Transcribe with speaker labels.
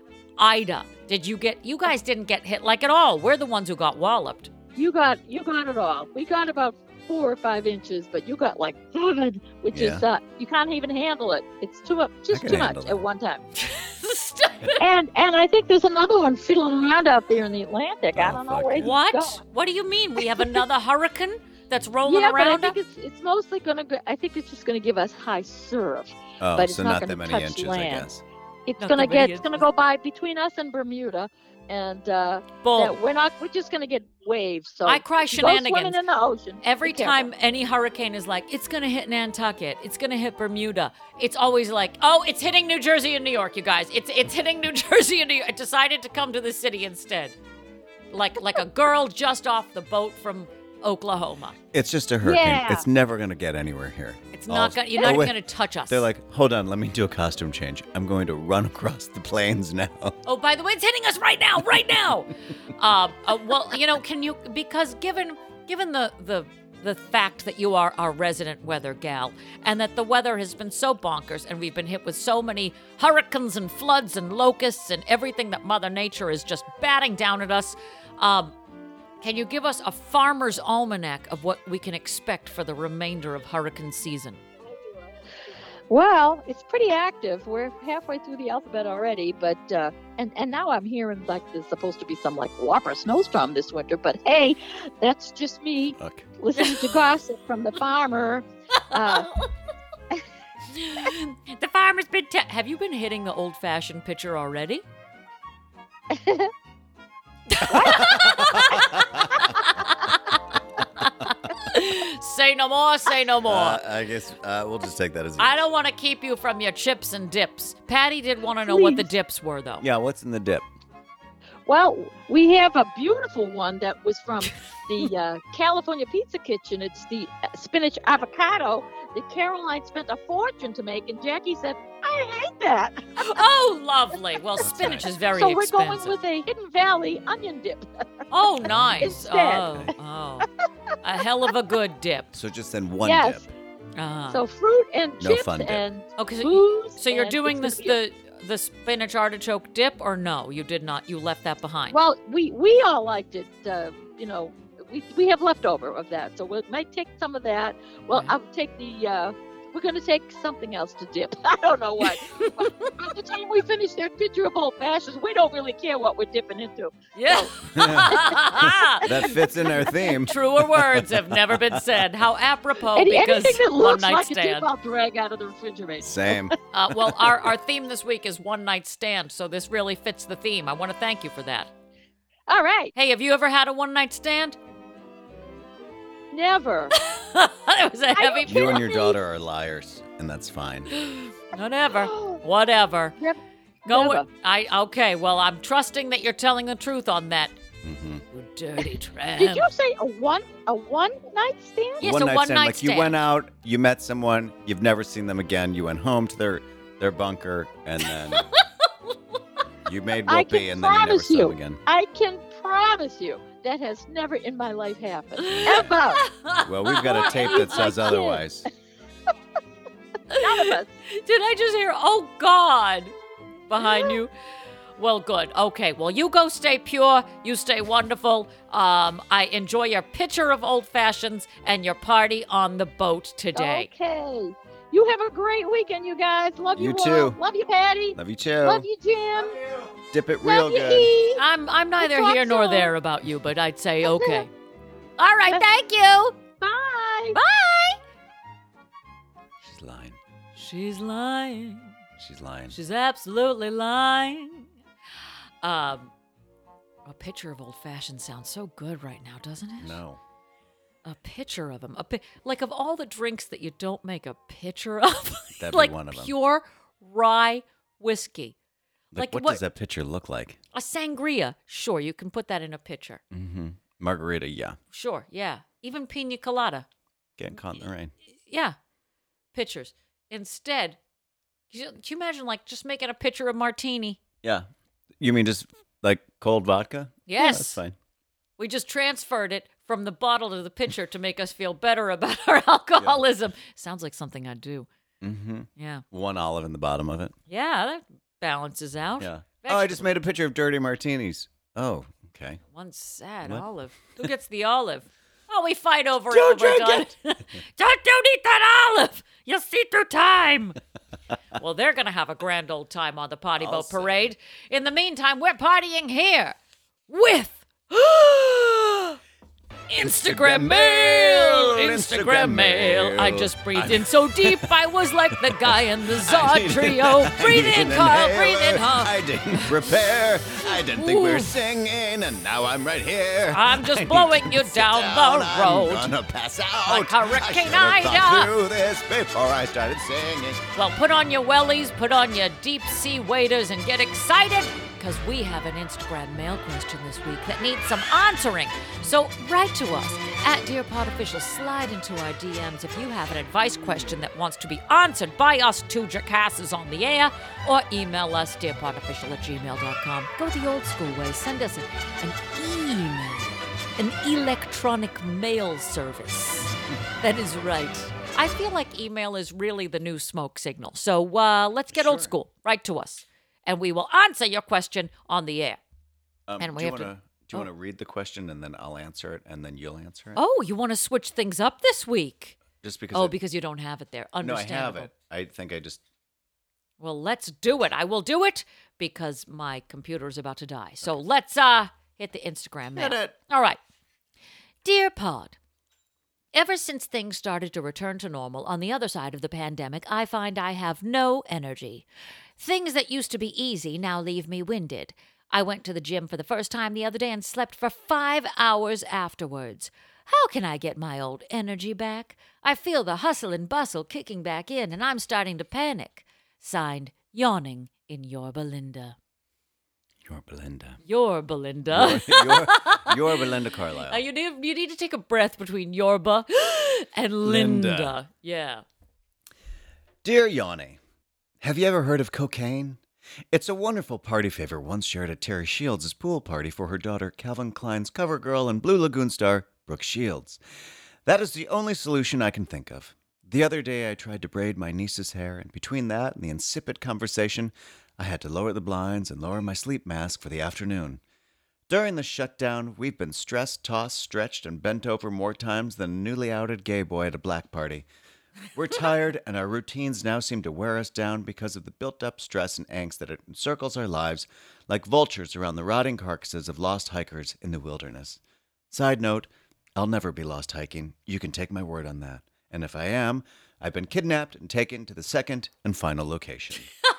Speaker 1: Ida, did you get? You guys didn't get hit like at all. We're the ones who got walloped.
Speaker 2: You got you got it all. We got about four or five inches, but you got like seven, which is uh, you can't even handle it. It's too much, just
Speaker 3: can
Speaker 2: too much
Speaker 3: handle it.
Speaker 2: at one time.
Speaker 1: Stop.
Speaker 2: And and I think there's another one fiddling around out there in the Atlantic. I
Speaker 3: Oh,
Speaker 2: don't know
Speaker 3: fuck
Speaker 2: where
Speaker 3: yeah.
Speaker 2: he's
Speaker 1: what?
Speaker 2: going.
Speaker 1: What do you mean? We have another hurricane that's rolling
Speaker 2: yeah,
Speaker 1: around?
Speaker 2: but I think it's it's mostly gonna. Go, I think it's just gonna give us high surf.
Speaker 3: Oh,
Speaker 2: but it's
Speaker 3: so not,
Speaker 2: not gonna
Speaker 3: that many
Speaker 2: touch
Speaker 3: inches, I
Speaker 2: land.
Speaker 3: guess.
Speaker 2: It's
Speaker 1: Not
Speaker 2: gonna
Speaker 1: that many
Speaker 2: get. It's gonna
Speaker 1: inches.
Speaker 2: go by between us and Bermuda, and uh, that
Speaker 1: Bull.
Speaker 2: we're not. We're just gonna get waves. So
Speaker 1: I cry
Speaker 2: if you go swimming
Speaker 1: shenanigans.
Speaker 2: in the ocean.
Speaker 1: Every
Speaker 2: be careful.
Speaker 1: time any hurricane is like, it's going to hit Nantucket, it's going to hit Bermuda. It's always like, oh, it's hitting New Jersey and New York, you guys. It's it's hitting New Jersey and New York. It decided to come to the city instead. Like like a girl just off the boat from Oklahoma.
Speaker 3: It's just a hurricane.
Speaker 2: Yeah.
Speaker 3: It's never going to get anywhere here.
Speaker 1: It's
Speaker 3: All-
Speaker 1: not going to you're
Speaker 3: Oh,
Speaker 1: not even
Speaker 3: wait.
Speaker 1: going to touch us.
Speaker 3: They're like, hold on, let me do a costume change. I'm going to run across the plains now.
Speaker 1: Oh, by the way, it's hitting us right now, right now. um, uh, well, you know, can you because given given the the the fact that you are our resident weather gal and that the weather has been so bonkers and we've been hit with so many hurricanes and floods and locusts and everything that Mother Nature is just batting down at us, um, can you give us a farmer's almanac of what we can expect for the remainder of hurricane season?
Speaker 2: Well, it's pretty active. We're halfway through the alphabet already, but uh, and and now I'm hearing like there's supposed to be some like whopper snowstorm this winter. But hey, that's just me
Speaker 3: Look.
Speaker 2: listening to gossip from the farmer. Uh,
Speaker 1: the farmer's been. Te- Have you been hitting the old-fashioned pitcher already? say no more. Say no more.
Speaker 3: Uh, I guess uh, we'll just take that as a
Speaker 1: I don't want to keep you from your chips and dips. Patty did want to know what the dips were, though.
Speaker 3: Yeah, what's in the dip?
Speaker 2: well, we have a beautiful one that was from the uh, California Pizza Kitchen. It's the uh, spinach avocado that Caroline spent a fortune to make, and Jackie said, "I hate that."
Speaker 1: Oh, lovely. Well, spinach is very
Speaker 2: so we're
Speaker 1: expensive.
Speaker 2: going with a Hidden Valley onion dip.
Speaker 1: oh, nice.
Speaker 2: Instead.
Speaker 1: Oh, oh, a hell of a good dip.
Speaker 3: So just in one
Speaker 2: Yes.
Speaker 3: dip.
Speaker 1: Uh-huh.
Speaker 2: So fruit and
Speaker 3: No
Speaker 2: chips
Speaker 3: fun dip.
Speaker 2: and
Speaker 1: okay, so
Speaker 2: booze.
Speaker 1: So you're
Speaker 2: and
Speaker 1: doing
Speaker 2: it's
Speaker 1: this
Speaker 2: gonna
Speaker 1: the the spinach artichoke dip or no? You did not. You left that
Speaker 2: be-
Speaker 1: behind.
Speaker 2: Well, we we all liked it. Uh, you know, we we have leftover of that, so we might take some of that. Well,
Speaker 1: Right.
Speaker 2: I'll take the. Uh, we're gonna take something else to dip. I don't know what. But By the time we finish their picture of old fashions, we don't really care what we're dipping into.
Speaker 1: yeah.
Speaker 3: That fits in our theme.
Speaker 1: Truer words have never been said. How apropos
Speaker 2: Any,
Speaker 1: Oh, because
Speaker 2: anything that
Speaker 1: one
Speaker 2: looks
Speaker 1: night
Speaker 2: like a dip,
Speaker 1: stand.
Speaker 2: I'll drag out of the refrigerator.
Speaker 3: Same.
Speaker 1: Uh, well, our our theme this week is one night stand, so this really fits the theme. I want to thank you for that.
Speaker 2: All right,
Speaker 1: Hey, have you ever had a one night stand?
Speaker 2: never.
Speaker 1: it was a heavy.
Speaker 3: You and your daughter are liars, and that's fine.
Speaker 1: Whatever. Whatever.
Speaker 2: Nev-
Speaker 1: Go.
Speaker 2: never.
Speaker 1: I okay. Well, I'm trusting that you're telling the truth on that.
Speaker 3: Mm-hmm.
Speaker 1: You dirty tramp.
Speaker 2: Did you say a one a one night stand?
Speaker 1: Yes,
Speaker 3: one
Speaker 1: a
Speaker 3: night
Speaker 1: one
Speaker 3: stand.
Speaker 1: night
Speaker 3: like you
Speaker 1: stand.
Speaker 3: went out, you met someone, you've never seen them again. You went home to their their bunker, and then you made
Speaker 2: I
Speaker 3: whoopee,
Speaker 2: can
Speaker 3: and then you never
Speaker 2: promise
Speaker 3: saw them
Speaker 2: you.
Speaker 3: again.
Speaker 2: I can promise you that has never in my life happened. Ever.
Speaker 3: Well, we've got a tape that says otherwise.
Speaker 2: None of us.
Speaker 1: Did I just hear, oh God, behind you? Well, good. Okay. Well, you go stay pure. You stay wonderful. Um, I enjoy your pitcher of old fashions and your party on the boat today.
Speaker 2: Okay. You have a great weekend, you guys. Love you,
Speaker 3: You
Speaker 2: all.
Speaker 3: too.
Speaker 2: Love you, Patty.
Speaker 3: Love you too.
Speaker 2: Love you, Jim.
Speaker 3: Dip it real
Speaker 2: Love you,
Speaker 3: good.
Speaker 2: E.
Speaker 1: I'm I'm neither
Speaker 2: talk
Speaker 1: here nor
Speaker 2: soon.
Speaker 1: there about you, but I'd say okay. All right. Thank you.
Speaker 2: Bye.
Speaker 1: Bye.
Speaker 3: She's lying.
Speaker 1: She's lying.
Speaker 3: She's lying.
Speaker 1: She's absolutely lying. Um, A picture of old fashioned sounds so good right now, doesn't it?
Speaker 3: No.
Speaker 1: A picture of them. A pi- like of all the drinks that you don't make a picture of.
Speaker 3: That'd be
Speaker 1: like
Speaker 3: one of 'em.
Speaker 1: pure rye whiskey.
Speaker 3: Like,
Speaker 1: Like
Speaker 3: what,
Speaker 1: what-
Speaker 3: does that picture look like?
Speaker 1: A sangria. Sure, you can put that in a picture.
Speaker 3: Mm-hmm. Margarita, yeah.
Speaker 1: Sure, yeah. Even pina colada.
Speaker 3: Getting caught in the rain.
Speaker 1: Yeah. Pictures. Instead, you- can you imagine like just making a picture of martini?
Speaker 3: Yeah. You mean just like cold vodka?
Speaker 1: Yes.
Speaker 3: That's fine.
Speaker 1: We just transferred it from the bottle to the pitcher to make us feel better about our alcoholism. Sounds like something I'd do.
Speaker 3: Mm-hmm.
Speaker 1: Yeah.
Speaker 3: One olive in the bottom of it.
Speaker 1: Yeah, that balances out.
Speaker 3: Yeah. Oh, I just made a picture of dirty martinis. Oh, okay.
Speaker 1: One sad
Speaker 3: What?
Speaker 1: olive. Who gets the olive? Oh, we fight over
Speaker 3: Don't
Speaker 1: it. Over
Speaker 3: drink
Speaker 1: God. don't don't eat that olive. You'll see through time. well, they're gonna have a grand old time on the potty
Speaker 3: I'll
Speaker 1: boat
Speaker 3: say.
Speaker 1: parade. In the meantime, we're partying here with Instagram mail. Instagram mail. I just breathed in so deep I was like the guy in the
Speaker 3: I
Speaker 1: Zod
Speaker 3: needed-
Speaker 1: trio.
Speaker 3: I
Speaker 1: Breathe
Speaker 3: needed
Speaker 1: in,
Speaker 3: an
Speaker 1: Carl. Breathe in,
Speaker 3: inhaler.
Speaker 1: Hall.
Speaker 3: I didn't prepare. I didn't think we were
Speaker 1: Ooh.
Speaker 3: singing, and now I'm right here.
Speaker 1: I'm just
Speaker 3: I need
Speaker 1: blowing
Speaker 3: to
Speaker 1: you
Speaker 3: sit
Speaker 1: down the
Speaker 3: I'm
Speaker 1: road.
Speaker 3: gonna pass out.
Speaker 1: Like Hurricane
Speaker 3: I should've thought
Speaker 1: Ida.
Speaker 3: through this before I started singing.
Speaker 1: Well, put on your wellies, put on your deep sea waders, and get excited because we have an Instagram mail question this week that needs some answering. So write to us at Dear Pod Official. Slide into our DMs if you have an advice question that wants to be answered by us two jackasses on the air, or email us dearpodofficial at gmail.com. Go the old school way. Send us a- an email, an electronic mail service. That is right. I feel like email is really the new smoke signal. So uh, let's get old school. Write to us, and we will answer your question on the air.
Speaker 3: Um,
Speaker 1: And
Speaker 3: do
Speaker 1: we
Speaker 3: you
Speaker 1: have to-
Speaker 3: wanna- Do you want to read the question and then I'll answer it and then you'll answer it?
Speaker 1: Oh, you want to switch things up this week?
Speaker 3: Just because.
Speaker 1: Oh,
Speaker 3: I-
Speaker 1: because you don't have it there.
Speaker 3: no, I
Speaker 1: Understandable.
Speaker 3: have it. I think I just.
Speaker 1: Well, let's do it. I will do it because my computer is about to die. So let's uh hit the Instagram mail.
Speaker 3: Hit it.
Speaker 1: All right. Dear Pod, ever since things started to return to normal on the other side of the pandemic, I find I have no energy. Things that used to be easy now leave me winded. I went to the gym for the first time the other day and slept for five hours afterwards. How can I get my old energy back? I feel the hustle and bustle kicking back in, and I'm starting to panic. Signed, Yawning in Your Belinda.
Speaker 3: You're Belinda.
Speaker 1: Your Belinda.
Speaker 3: You're, you're Belinda Carlisle.
Speaker 1: Uh, you need you need to take a breath between Yorba and Linda.
Speaker 3: Linda.
Speaker 1: Yeah.
Speaker 3: Dear Yanni, have you ever heard of cocaine? It's a wonderful party favor once shared at Terry Shields' pool party for her daughter Calvin Klein's cover girl and Blue Lagoon star Brooke Shields. That is the only solution I can think of. The other day I tried to braid my niece's hair, and between that and the insipid conversation, I had to lower the blinds and lower my sleep mask for the afternoon. During the shutdown, we've been stressed, tossed, stretched, and bent over more times than a newly outed gay boy at a black party. We're tired, and our routines now seem to wear us down because of the built up stress and angst that encircles our lives like vultures around the rotting carcasses of lost hikers in the wilderness. Side note I'll never be lost hiking. You can take my word on that. And if I am, I've been kidnapped and taken to the second and final location.